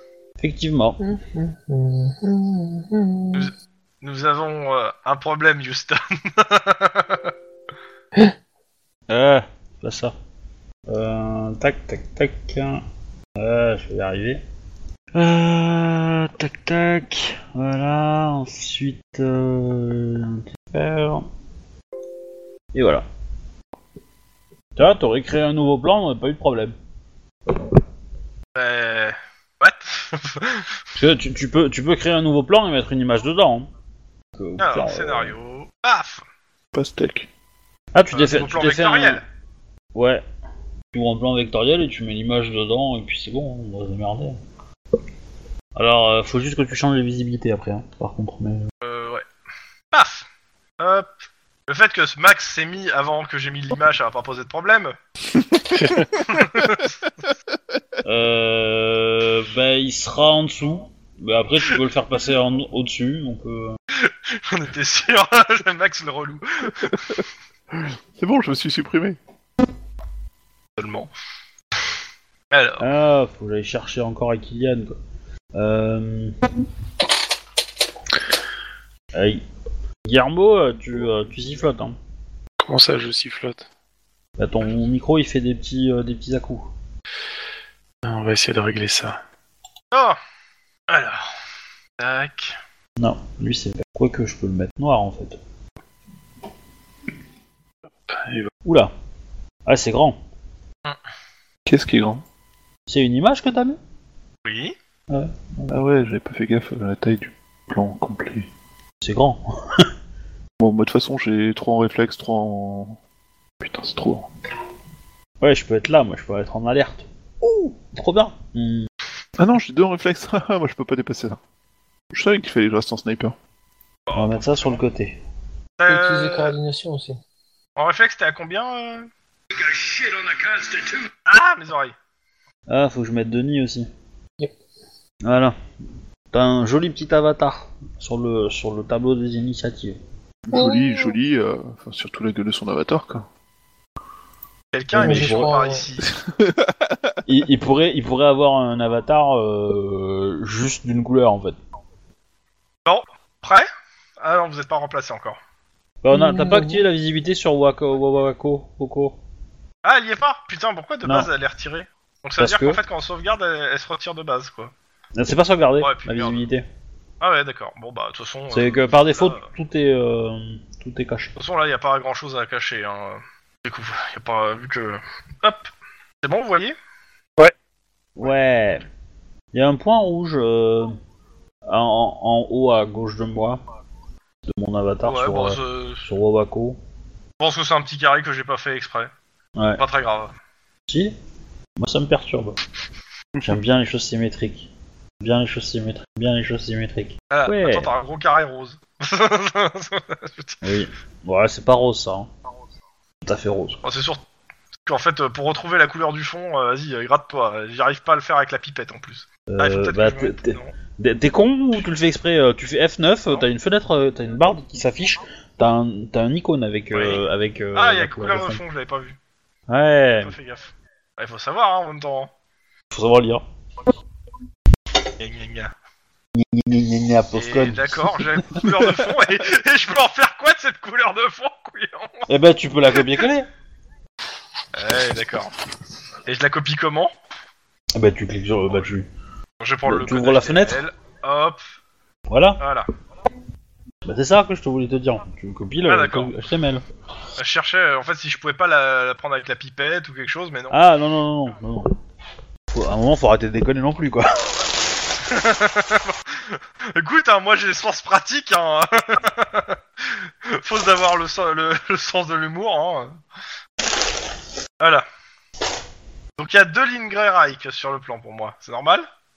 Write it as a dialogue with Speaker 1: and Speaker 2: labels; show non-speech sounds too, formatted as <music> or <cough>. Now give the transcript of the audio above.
Speaker 1: Effectivement.
Speaker 2: Hum,
Speaker 3: Nous avons euh, un problème, Houston.
Speaker 1: Euh, pas ça. Euh, tac, tac, tac. Euh, je vais y arriver. Euh, tac, tac. Voilà, ensuite... Euh, faire. Et voilà. Tu vois, t'aurais créé un nouveau plan, on aurait pas eu de problème.
Speaker 3: Euh... What <laughs>
Speaker 1: Parce que tu, tu peux, tu peux créer un nouveau plan et mettre une image dedans. hein. Donc, euh, au
Speaker 3: Alors,
Speaker 1: pire, euh,
Speaker 3: Ah, scénario. Paf
Speaker 4: Pastèque.
Speaker 1: Ah, tu
Speaker 3: Euh,
Speaker 1: t'es
Speaker 3: c'est
Speaker 1: fait,
Speaker 3: mon
Speaker 1: tu
Speaker 3: plan
Speaker 1: t'es fait un...
Speaker 3: vectoriel.
Speaker 1: Ouais. Tu ouvres un plan vectoriel et tu mets l'image dedans et puis c'est bon, hein, on va se démerder. Alors, euh, faut juste que tu changes les visibilités après, hein, par contre. Mais...
Speaker 3: Euh, ouais. Paf Hop Le fait que ce Max s'est mis avant que j'ai mis l'image, ça va pas poser de problème. <laughs>
Speaker 1: Euh, bah, il sera en dessous. Bah, après, tu peux le faire passer en- au-dessus. Donc, euh...
Speaker 3: J'en étais sûr, <laughs> le Max le relou.
Speaker 4: C'est bon, je me suis supprimé.
Speaker 3: Seulement. Alors,
Speaker 1: Ah, faut que j'aille chercher encore avec Kylian, quoi. Euh... Aïe. Guillermo, euh, tu, euh, tu sifflotes, hein.
Speaker 5: Comment ça, je sifflote
Speaker 1: Bah, ton micro, il fait des petits, euh, des petits à-coups.
Speaker 5: Ah, On va essayer de régler ça.
Speaker 3: oh Alors. Tac.
Speaker 1: Non, lui, c'est pas. Quoique, je peux le mettre noir, en fait.
Speaker 5: il va-
Speaker 1: Oula. Ah, c'est grand.
Speaker 4: Qu'est-ce qui est grand
Speaker 1: C'est une image que t'as mis
Speaker 3: Oui.
Speaker 4: Ah ouais, j'avais pas fait gaffe à la taille du plan complet.
Speaker 1: C'est grand.
Speaker 4: Bon, moi de toute façon, j'ai 3 en réflexe, 3 en. Putain, c'est trop. hein.
Speaker 1: Ouais, je peux être là, moi, je peux être en alerte. Ouh, trop bien. Hmm.
Speaker 4: Ah non, j'ai 2 en réflexe. <laughs> Ah, ah, moi je peux pas dépasser ça. Je savais qu'il fallait que je reste en sniper.
Speaker 1: On va mettre ça sur le côté.
Speaker 2: Faut
Speaker 3: Euh,
Speaker 2: utiliser coordination aussi.
Speaker 3: en réflexe, t'es à combien euh Ah, mes oreilles.
Speaker 1: Ah, faut que je mette Denis aussi.
Speaker 2: Yep.
Speaker 1: Voilà. T'as un joli petit avatar sur le, sur le tableau des initiatives.
Speaker 4: Joli,
Speaker 2: Oh.
Speaker 4: joli, euh, enfin, surtout la gueule de son avatar quoi.
Speaker 3: Quelqu'un est
Speaker 1: Mais
Speaker 3: méchant
Speaker 2: bon.
Speaker 3: par ici.
Speaker 1: il, il pourrait, il pourrait avoir un avatar euh, juste d'une couleur en fait.
Speaker 3: Prêt Ah non, vous êtes pas remplacé encore.
Speaker 1: Bah, on a- T'as pas
Speaker 2: Mm.
Speaker 1: activé la visibilité sur Wako, Wawako, Woko.
Speaker 3: Ah, elle y est pas Putain, pourquoi de
Speaker 1: Non.
Speaker 3: base elle est retirée Donc ça veut
Speaker 1: Parce
Speaker 3: dire qu'en
Speaker 1: que-
Speaker 3: fait, quand on sauvegarde, elle, elle se retire de base, quoi.
Speaker 1: Non, C'est pas sauvegardé,
Speaker 3: Ouais, puis
Speaker 1: la
Speaker 3: merde.
Speaker 1: visibilité.
Speaker 3: Ah ouais, d'accord. Bon, bah, de toute façon. euh,
Speaker 1: C'est que par défaut,
Speaker 3: euh,
Speaker 1: tout est, euh, tout est caché.
Speaker 3: De toute façon, là, il n'y a pas grand chose à cacher. Hein. Du coup, y a pas. Vu que. Hop C'est bon, vous voyez
Speaker 1: Ouais. Il y a un point rouge euh, en, en haut à gauche de moi, de mon avatar
Speaker 3: Ouais,
Speaker 1: sur,
Speaker 3: bon,
Speaker 1: euh,
Speaker 3: je je
Speaker 1: sur Wawako.
Speaker 3: pense que c'est un petit carré que j'ai pas fait exprès.
Speaker 1: Ouais.
Speaker 3: Pas très grave.
Speaker 1: Si Moi ça me perturbe. J'aime bien les choses symétriques. Bien les choses symétriques. Bien les choses symétriques.
Speaker 3: Ah,
Speaker 1: Ouais.
Speaker 3: Attends, t'as un gros carré rose. <laughs>
Speaker 1: Oui. Ouais, c'est pas rose ça. hein. Tout à fait rose.
Speaker 3: Bon, c'est sûr qu'en fait, euh, pour retrouver la couleur du fond, euh, vas-y, euh, gratte-toi. J'arrive pas à le faire avec la pipette en plus. Ah, il faut
Speaker 1: Euh,
Speaker 3: peut-être
Speaker 1: bah,
Speaker 3: que je me
Speaker 1: t'es-
Speaker 3: mette-
Speaker 1: t'es-
Speaker 3: non.
Speaker 1: T'es t'es con ou tu le fais exprès euh, Tu fais F9, euh, t'as une fenêtre, euh, t'as une barre qui s'affiche, t'as un, t'as un icône avec. euh, avec euh,
Speaker 3: Ah, il y a
Speaker 1: la couleur
Speaker 3: couleur de
Speaker 1: de fond.
Speaker 3: fond, je l'avais pas vu.
Speaker 1: Ouais,
Speaker 3: J'ai pas fait gaffe. Il faut savoir hein, en même temps.
Speaker 1: faut savoir lire.
Speaker 3: Gna, gna, gna.
Speaker 1: Gna
Speaker 3: Et D'accord, j'ai une couleur de fond et, et je peux en faire quoi de cette couleur de fond, couillon
Speaker 1: Eh ben tu peux la copier-coller.
Speaker 3: Ouais, d'accord. Et je la copie comment
Speaker 1: Eh ben tu cliques sur le tu...
Speaker 3: Je prends
Speaker 1: Bah,
Speaker 3: le.
Speaker 1: tu
Speaker 3: code
Speaker 1: ouvres la
Speaker 3: HTML,
Speaker 1: fenêtre
Speaker 3: Hop,
Speaker 1: Voilà.
Speaker 3: voilà.
Speaker 1: Bah c'est ça que je te voulais te dire. Tu copies le
Speaker 3: Ah, d'accord.
Speaker 1: le HTML.
Speaker 3: Je cherchais euh, en fait si je pouvais pas la, la prendre avec la pipette ou quelque chose, mais non.
Speaker 1: Ah non non non non. non. Faut- à un moment faut arrêter de déconner non plus quoi. Ah.
Speaker 3: Écoute, hein, moi j'ai le sens pratique. Hein. <laughs> Faut d'avoir le, sen- le, le sens de l'humour. Hein. Voilà. Donc il y a deux lignes grey Reich sur le plan pour moi. C'est normal